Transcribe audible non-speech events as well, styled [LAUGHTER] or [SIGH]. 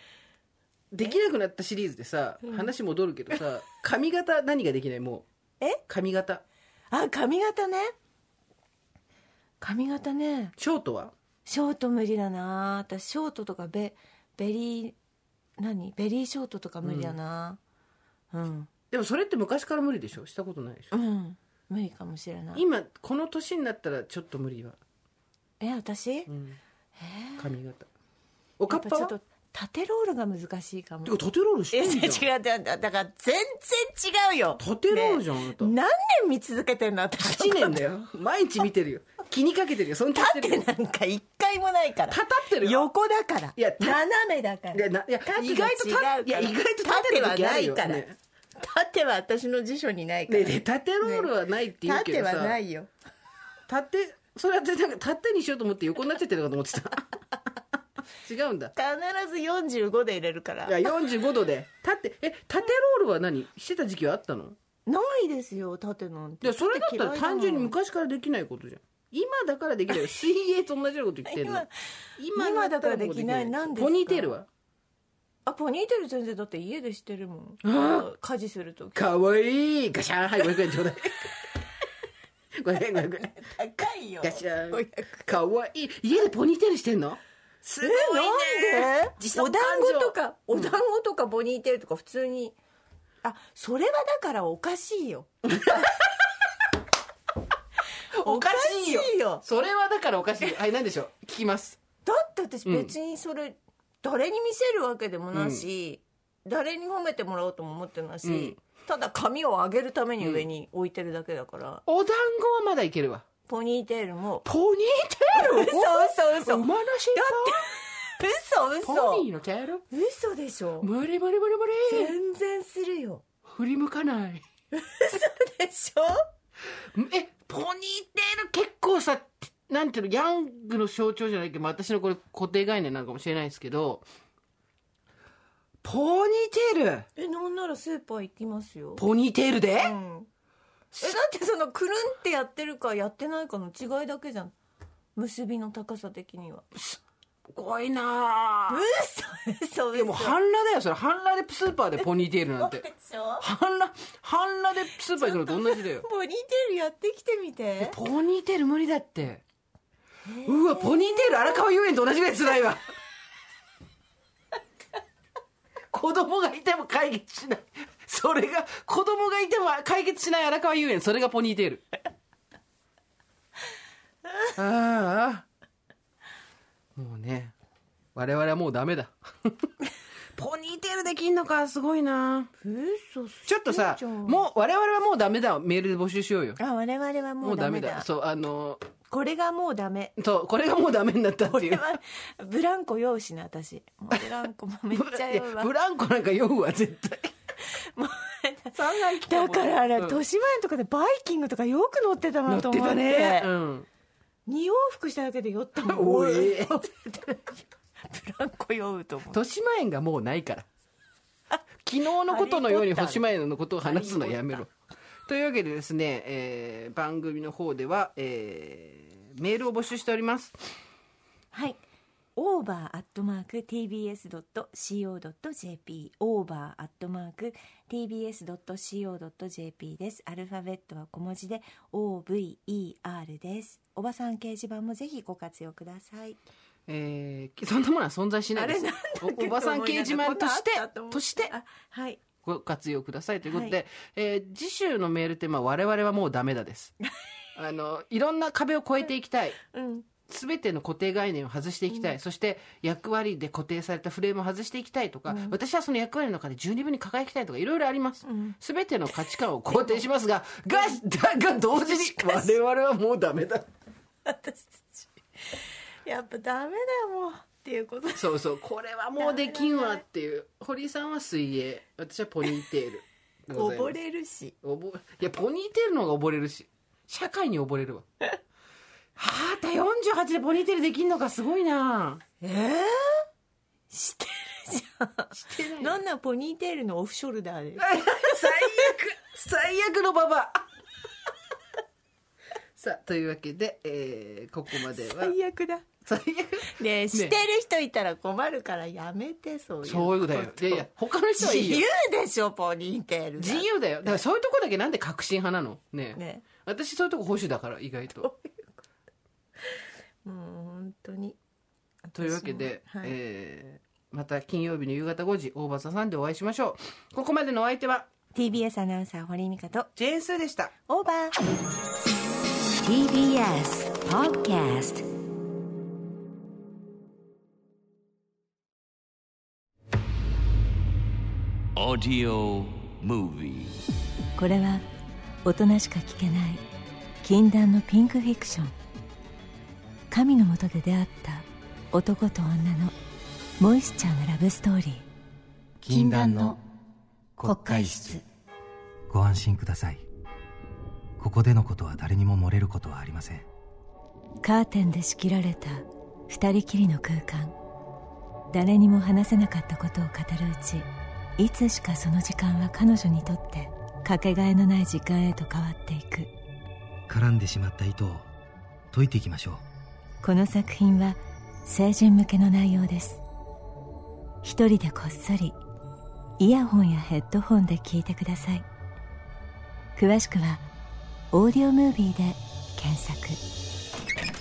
できなくなったシリーズでさ話戻るけどさ髪型何ができない？もう。え？髪型。あ髪型ね。髪型ね。ショートは？ショート無理だな。私ショートとかベベリー何？ベリーショートとか無理だな。うん。でもそれって昔から無理でしょ？したことないでしょ？うん、無理かもしれない。今この年になったらちょっと無理は、え私、うん、え髪型。おかっぱは？やっぱちょっと縦ロールが難しいかも。てか縦ロールしいやてんじゃん。違う違うだだから全然違うよ。縦ロールじゃん、あなた。何年見続けてんの？私8年だよ。毎日見てるよ。[LAUGHS] 気にかけてるよ。尊重してるよ縦なんか一回もないから。た立ってるよ。横だから。いやた斜めだから。いやないや縦意外とが違うから。たいや意外と立ってる時あるよ。縦はないから。ね縦は私の辞書にないから、ねで縦ロールはないって言うけ縦どさ、はないよ。縦それはなんか縦にしようと思って横になっちゃってるのかと思ってた。[LAUGHS] 違うんだ。必ず45で入れるから。いや45度で。縦え縦ロールは何？してた時期はあったの？ないですよ縦なんて。でそれだったら単純に昔昔からできないことじゃん。今だからできない。水泳と同じようなこと言ってんの。今今だからできない。なんですか？ポニーテールは？あポニーテール全然だって家でしてるもん。あ家事するときかわいい。ガシャンはい500円ちょうだい。500円500円高いよ。ガシャン。500かわいい。家でポニーテールしてんの？すごいね。なんで自お団子とかお団子とかポニーテールとか普通に、あそれはだから [LAUGHS] おかしいよ。おかしいよ。それはだからおかしい。はい何でしょう？聞きます。だって私別にそれ、誰に見せるわけでもないし、誰に褒めてもらおうとも思ってないし、うん。ただ髪を上げるために上に置いてるだけだから、お団子はまだいけるわ。ポニーテールも。ポニーテール？[LAUGHS] 嘘嘘嘘。馬の尻嘘嘘。尾ポニーのテール？嘘でしょ。無理無理無理無理。全然するよ。振り向かない。でしょ。[LAUGHS] えポニーテール結構さなんていうのヤングの象徴じゃないけど、まあ、私のこれ固定概念なのかもしれないですけどポニーテール。えなんならスーパー行きますよ。ポニーテールで、うん、えだってそのくるんってやってるかやってないかの違いだけじゃん。結びの高さ的には。すごいなぁ嘘嘘嘘。いやもう半裸だよそれ。半裸でスーパーでポニーテールなんて。半裸半裸でスーパー行くのと同じだよ。ポニーテールやってきてみて。ポニーテール無理だってうわポニーテール荒川遊園と同じぐらい辛いわ。[LAUGHS] 子供がいても解決しない。それが子供がいても解決しない荒川遊園。それがポニーテール。[LAUGHS] ああもうね我々はもうダメだ [LAUGHS] ポニーテールできんのかすごいな。嘘ちょっとさうもう我々はもうダメだ。メールで募集しようよ。あ我々はももうダメだ。そうあのこれがもうダメ。そうこれがもうダメになったっていう。ブランコ酔うしな私ブランコもめっちゃ酔うわ。[LAUGHS] ブランコなんか酔うわ絶対。もう三階来たもんだからあれ、うん。豊島園とかでバイキングとかよく乗ってた乗ってなと思って。たね。うん。二往復しただけで酔ったもん [LAUGHS] おい [LAUGHS] ブランコ酔うと思う豊島園がもうないから昨日のことのように豊島園のことを話すのやめろというわけでですね、えー番組の方では、えーメールを募集しておりますはい。オーバーアットマーク tbs.co.jp オーバーアットマーク tbs.co.jp です。アルファベットは小文字で OVER です。おばさん掲示板もぜひご活用ください。えーそんなものは存在しないです。おおばさん掲示板としてとしてあはい。ご活用くださいということで、はい。えー次週のメールテーマは我々はもうダメだです。[LAUGHS] あのいろんな壁を越えていきたい。うん。すべての固定概念を外していきたい、そして役割で固定されたフレームを外していきたいとか、私はその役割の中で十二分に輝きたいとかいろいろあります。ん。すべ、ての価値観を肯定しますががだが同時に [LAUGHS] 我々はもうダメだ。私たち。[LAUGHS] やっぱダメだよ、もう。っていうこと。でそうそうこれはもうできんわっていう。堀さんは水泳。私はポニーテール。溺れるし。おぼいやポニーテールの方が溺れるし。社会に溺れるわ。[LAUGHS] はあた48でポニーテールできんのかすごいな。ええしてるじゃん。してない。なんなんポニーテールのオフショルダーで。[LAUGHS] 最悪。最悪のババア。さあというわけで、えーここまでは。最悪だ。最悪ねえ、してる人いたら困るからやめて、そういう。そうだよ。いやいや他の人はいい自よ由でしょ、ポニーテール。だ。自由だよ。だからそういうとこだけなんで革新派なの？ねえ。ね私そういうとこ保守だから意外と。もう本当に。というわけで、はい。えーまた金曜日の夕方5時大場さんでお会いしましょう。ここまでのお相手は？TBS アナウンサー堀美香と。ジェーンスーでした。オーバー。TBS Podcast Audio Movie. これは大人しか聞けない禁断のピンクフィクション。神のもとで出会った男と女のモイスチャーなラブストーリー。禁断の国会室。ご安心ください。ここでのことは誰にも漏れることはありません。カーテンで仕切られた二人きりの空間。誰にも話せなかったことを語るうちいつしかその時間は彼女にとってかけがえのない時間へと変わっていく。絡んでしまった糸を解いていきましょう。この作品は成人向けの内容です。一人でこっそりイヤホンやヘッドホンで聞いてください。詳しくは「オーディオムービー」で検索。